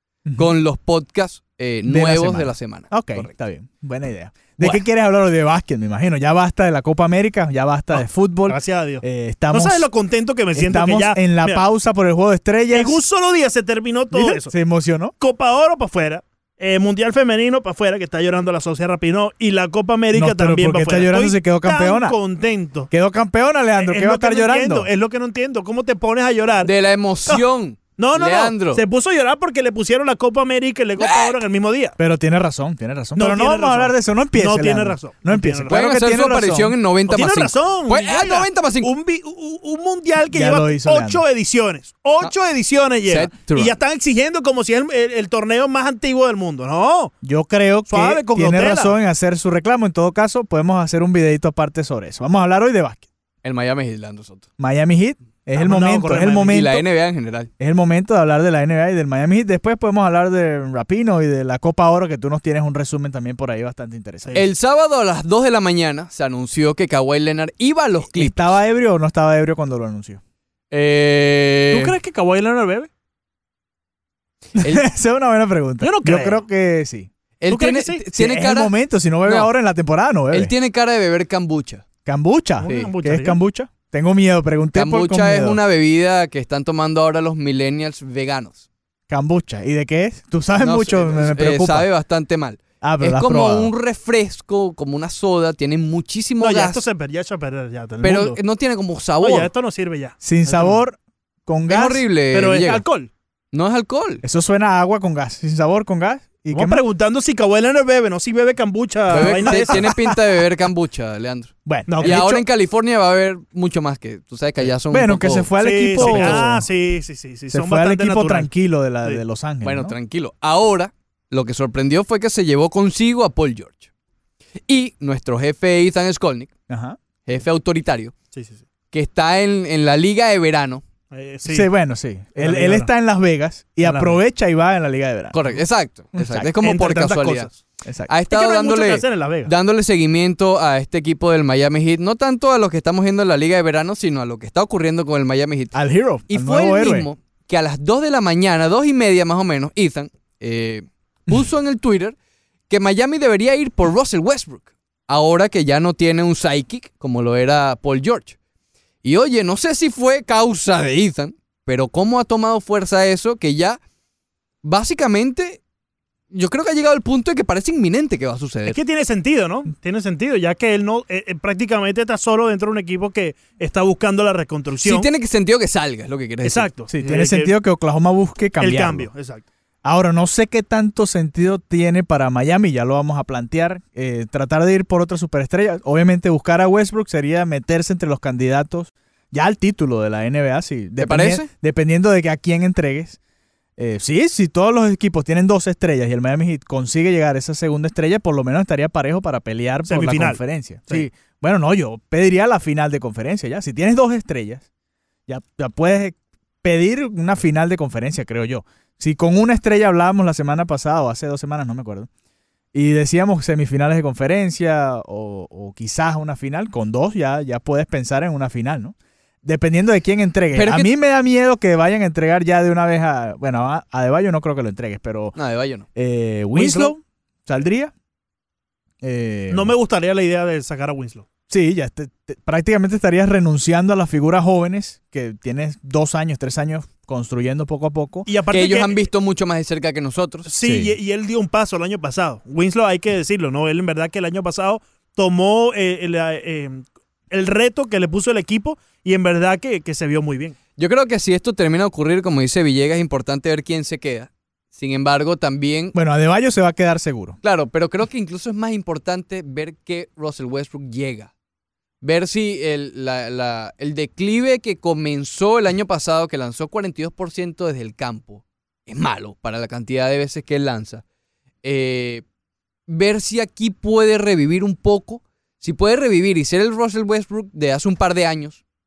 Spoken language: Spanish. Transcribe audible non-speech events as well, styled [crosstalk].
con los podcasts eh, De la nuevos semana. de la semana. Ok, Correcto. está bien. Buena idea. ¿De Bueno. qué quieres hablar hoy? de básquet? Me imagino. Ya basta de la Copa América, ya basta No, de fútbol. Ah, Gracias a Dios. Eh, estamos no sabes lo contento que me siento estamos que ya. en la mira, pausa por el juego de estrellas. En un solo día se terminó todo Mira, eso. Se emocionó. Copa Oro para afuera. eh, Mundial Femenino para afuera, que está llorando la Sociedad Rapino. Y la Copa América No, pero también ¿por para qué afuera. está llorando Estoy si quedó campeona? Tan contento. Quedó campeona, Leandro. Es ¿Qué va lo a estar que Eh, no llorando? entiendo, es lo que no entiendo. ¿Cómo te pones a llorar? De la emoción. no, no, Leandro. no. Se puso a llorar porque le pusieron la Copa América y la Copa Oro en el mismo día. Pero tiene razón, tiene razón. No Pero no tiene vamos a hablar razón. de eso. No empiece. No tiene Leandro. razón. No No empiece. tiene Pueden Claro que hacer tiene su aparición razón. en 90 Tiene más 5. razón. Pues, ah, Villegas. 90 más 5. Un, vi- u- u- un mundial que Ya lleva lo hizo, ocho Leandro. ediciones. Ocho ediciones lleva. Set to Y run. ya están exigiendo como si es el, el- el torneo más antiguo del mundo. No. Yo creo que Suave, con tiene cautela. razón en hacer su reclamo. En todo caso, podemos hacer un videito aparte sobre eso. Vamos a hablar hoy de básquet. El Miami Heat, Leandro Soto. Miami Heat es el Vámonos momento, con el es el Miami Y momento, la NBA en general. es el momento de hablar de la NBA y del Miami Heat. Después podemos hablar de Rapino y de la Copa Oro, que tú nos tienes un resumen también por ahí bastante interesante. El sábado a las 2 de la mañana se anunció que Kawhi Leonard iba a los Clippers. ¿Estaba ebrio o no estaba ebrio cuando lo [laughs] anunció? Eh, ¿Tú crees que Kawhi Leonard bebe? Él, Esa es una buena pregunta. Yo no creo. que sí. él ¿Tú tiene, crees que sí? tiene Sí, es el cara, momento, eh. si no bebe No. ahora en la temporada, no bebe. él tiene cara de beber kombucha. Cambucha. Una Sí. kombucha, ¿Qué es ya. cambucha? Tengo miedo, pregunté por con Kombucha es miedo. una bebida que están tomando ahora los millennials veganos. Cambucha. ¿Y de qué Ah, es? Tú sabes No mucho, sé, me, me eh, preocupa. sabe bastante mal. ah, pero es la has como probado. un refresco, como una soda, tiene muchísimo No, ya gas, esto se perdió, ya se perdió, ya, del pero eh, mundo. no tiene como No, sabor. ya esto no sirve ya. Sin Esto no. sabor, con es gas. horrible. Pero es Villegas. alcohol. No es alcohol. Eso suena a agua con gas. Sin sabor, con gas. ¿Y qué Vamos más? preguntando si Kawhi Leonard bebe, no si bebe kombucha. Bebe- Ah, vaina te- de esa. Ah, tiene pinta de beber kombucha, Leandro. Bueno, No, el y hecho- ahora en California va a haber mucho más que. Tú sabes que allá son. un bueno, poco- que se fue al Sí, equipo. sí, ah, sí, sí, sí. sí, se son fue al bastante equipo natural. tranquilo de, la, Sí. de Los Ángeles. Bueno, ¿no? tranquilo. Ahora, lo que sorprendió fue que se llevó consigo a Paul George. Y nuestro jefe Ethan Skolnick, Ajá. jefe autoritario, Sí, sí, sí. que está en, en la liga de verano, Eh, sí. Sí, bueno, sí. Él, la él Liga está en Las Vegas y En la aprovecha y va en la Liga de Verano. Correcto, exacto. exacto. Es como Entre por tantas casualidad. cosas. Exacto. Ha Es que no estado hay mucho que dándole, hacer en Las Vegas. dándole seguimiento a este equipo del Miami Heat, no tanto a lo que estamos viendo en la Liga de Verano, sino a lo que está ocurriendo con el Miami Heat. Al Hero. Y al fue nuevo el héroe. mismo que a las 2 de la mañana, 2 y media más o menos, Ethan [laughs] eh, puso en el Twitter que Miami debería ir por Russell Westbrook, ahora que ya no tiene un psychic como lo era Paul George. Y oye, no sé si fue causa de Ethan, pero cómo ha tomado fuerza eso que ya básicamente yo creo que ha llegado el punto de que parece inminente que va a Es suceder. que tiene sentido, ¿no? Tiene sentido, ya que él no eh, eh, prácticamente está solo dentro de un equipo que está buscando la reconstrucción. Sí tiene que sentido que salga, es lo que quieres decir. Exacto. Sí, Eh, tiene que sentido que Oklahoma busque El cambiar. cambio, exacto. Ahora, no sé qué tanto sentido tiene para Miami, ya lo vamos a plantear. eh, tratar de ir por otra superestrella. Obviamente, buscar a Westbrook sería meterse entre los candidatos ya al título de la NBA, sí. Dependi- parece? Dependiendo de que a quién entregues. Eh, sí, si todos los equipos tienen dos estrellas y el Miami Heat consigue llegar a esa segunda estrella, por lo menos estaría parejo para pelear por la Semifinal. conferencia. Sí. Sí. Bueno, no, yo pediría la final de conferencia ya. Si tienes dos estrellas, ya, ya puedes pedir una final de conferencia, creo yo. Si con una estrella hablábamos la semana pasada o hace dos semanas, no me acuerdo, y decíamos semifinales de conferencia o, o quizás una final, con dos ya, ya puedes pensar en una final, ¿no? Dependiendo de quién entregue. Pero es a que- mí me da miedo que vayan a entregar ya de una vez a... Bueno, a, a De Bayo no creo que lo entregues, pero No, de Bayo no. eh, Winslow. Winslow, saldría. Eh, No me gustaría la idea de sacar a Winslow. Sí, ya te- te- prácticamente estarías renunciando a las figuras jóvenes que tienes dos años, tres años construyendo poco a poco. Y aparte Que ellos que- han visto mucho más de cerca que nosotros. Sí, Sí. Y, y él dio un paso el año pasado. Winslow, hay que decirlo, ¿no? Él en verdad que el año pasado tomó eh, el, eh, el reto que le puso el equipo y en verdad que, que se vio muy bien. Yo creo que si esto termina de ocurrir, como dice Villegas, es importante ver quién se queda. Sin embargo, también, Bueno, Adebayo se va a quedar seguro. claro, pero creo que incluso es más importante ver que Russell Westbrook llega. Ver si el, la- la- el declive que comenzó el año pasado, que lanzó 42% desde el campo, es malo para la cantidad de veces que él lanza. Eh, ver si aquí puede revivir un poco, si puede revivir y ser el Russell Westbrook de hace un par de años,